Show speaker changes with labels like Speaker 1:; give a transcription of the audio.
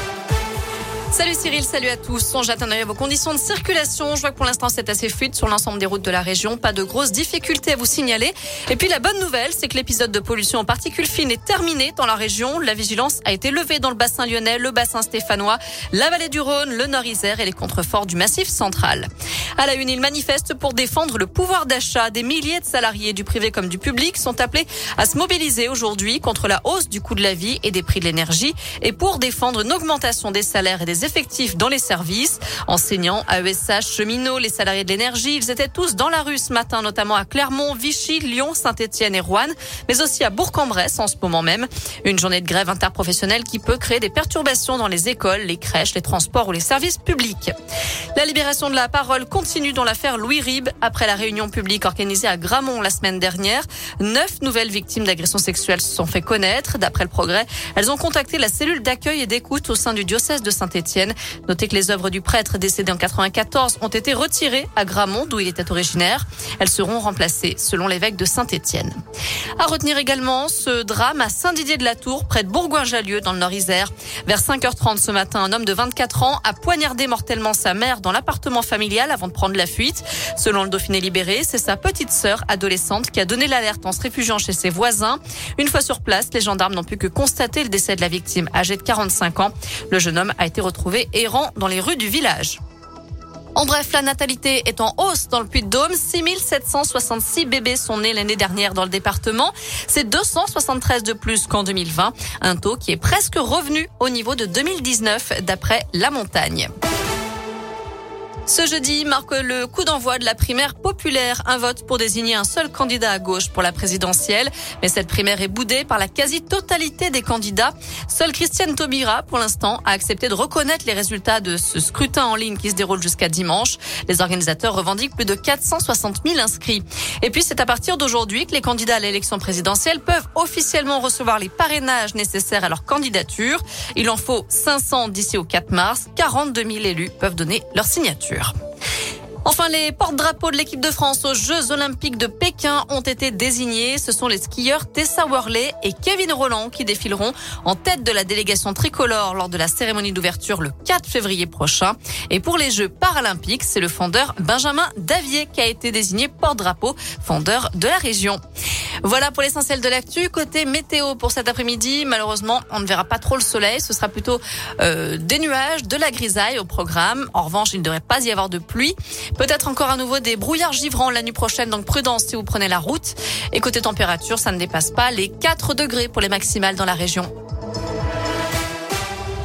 Speaker 1: Salut Cyril, salut à tous. On jette un œil à vos conditions de circulation. Je vois que pour l'instant c'est assez fluide sur l'ensemble des routes de la région. Pas de grosses difficultés à vous signaler. Et puis la bonne nouvelle, c'est que l'épisode de pollution en particules fines est terminé dans la région. La vigilance a été levée dans le bassin lyonnais, le bassin stéphanois, la vallée du Rhône, le Nord-Isère et les contreforts du massif central. À la une, il manifeste pour défendre le pouvoir d'achat. Des milliers de salariés du privé comme du public sont appelés à se mobiliser aujourd'hui contre la hausse du coût de la vie et des prix de l'énergie et pour défendre une augmentation des salaires et des effectifs dans les services. Enseignants, AESH, cheminots, les salariés de l'énergie, ils étaient tous dans la rue ce matin, notamment à Clermont, Vichy, Lyon, Saint-Etienne et Rouen, mais aussi à Bourg-en-Bresse en ce moment même. Une journée de grève interprofessionnelle qui peut créer des perturbations dans les écoles, les crèches, les transports ou les services publics. La libération de la parole continue dans l'affaire Louis Rib après la réunion publique organisée à Gramont la semaine dernière. Neuf nouvelles victimes d'agressions sexuelles se sont fait connaître. D'après le progrès, elles ont contacté la cellule d'accueil et d'écoute au sein du diocèse de Saint-Étienne. Notez que les œuvres du prêtre décédé en 94 ont été retirées à Gramont, d'où il était originaire. Elles seront remplacées selon l'évêque de Saint-Étienne. À retenir également ce drame à Saint-Didier-de-la-Tour, près de Bourgoin-Jallieu, dans le Nord-Isère. Vers 5h30 ce matin, un homme de 24 ans a poignardé mortellement sa mère dans l'appartement familial avant de prendre la fuite. Selon le Dauphiné libéré, c'est sa petite sœur adolescente qui a donné l'alerte en se réfugiant chez ses voisins. Une fois sur place, les gendarmes n'ont pu que constater le décès de la victime âgée de 45 ans. Le jeune homme a été retrouvé errant dans les rues du village. En bref, la natalité est en hausse dans le Puy-de-Dôme. 6766 bébés sont nés l'année dernière dans le département. C'est 273 de plus qu'en 2020. Un taux qui est presque revenu au niveau de 2019 d'après la montagne. Ce jeudi marque le coup d'envoi de la primaire populaire, un vote pour désigner un seul candidat à gauche pour la présidentielle. Mais cette primaire est boudée par la quasi-totalité des candidats. Seule Christiane Taubira, pour l'instant, a accepté de reconnaître les résultats de ce scrutin en ligne qui se déroule jusqu'à dimanche. Les organisateurs revendiquent plus de 460 000 inscrits. Et puis c'est à partir d'aujourd'hui que les candidats à l'élection présidentielle peuvent officiellement recevoir les parrainages nécessaires à leur candidature. Il en faut 500 d'ici au 4 mars. 42 000 élus peuvent donner leur signature. Enfin, les porte-drapeaux de l'équipe de France aux Jeux Olympiques de Pékin ont été désignés. Ce sont les skieurs Tessa Worley et Kevin Roland qui défileront en tête de la délégation tricolore lors de la cérémonie d'ouverture le 4 février prochain. Et pour les Jeux paralympiques, c'est le fondeur Benjamin Davier qui a été désigné porte-drapeau, fondeur de la région. Voilà pour l'essentiel de l'actu. Côté météo pour cet après-midi, malheureusement, on ne verra pas trop le soleil. Ce sera plutôt euh, des nuages, de la grisaille au programme. En revanche, il ne devrait pas y avoir de pluie. Peut-être encore à nouveau des brouillards givrants la nuit prochaine, donc prudence si vous prenez la route. Et côté température, ça ne dépasse pas les 4 degrés pour les maximales dans la région.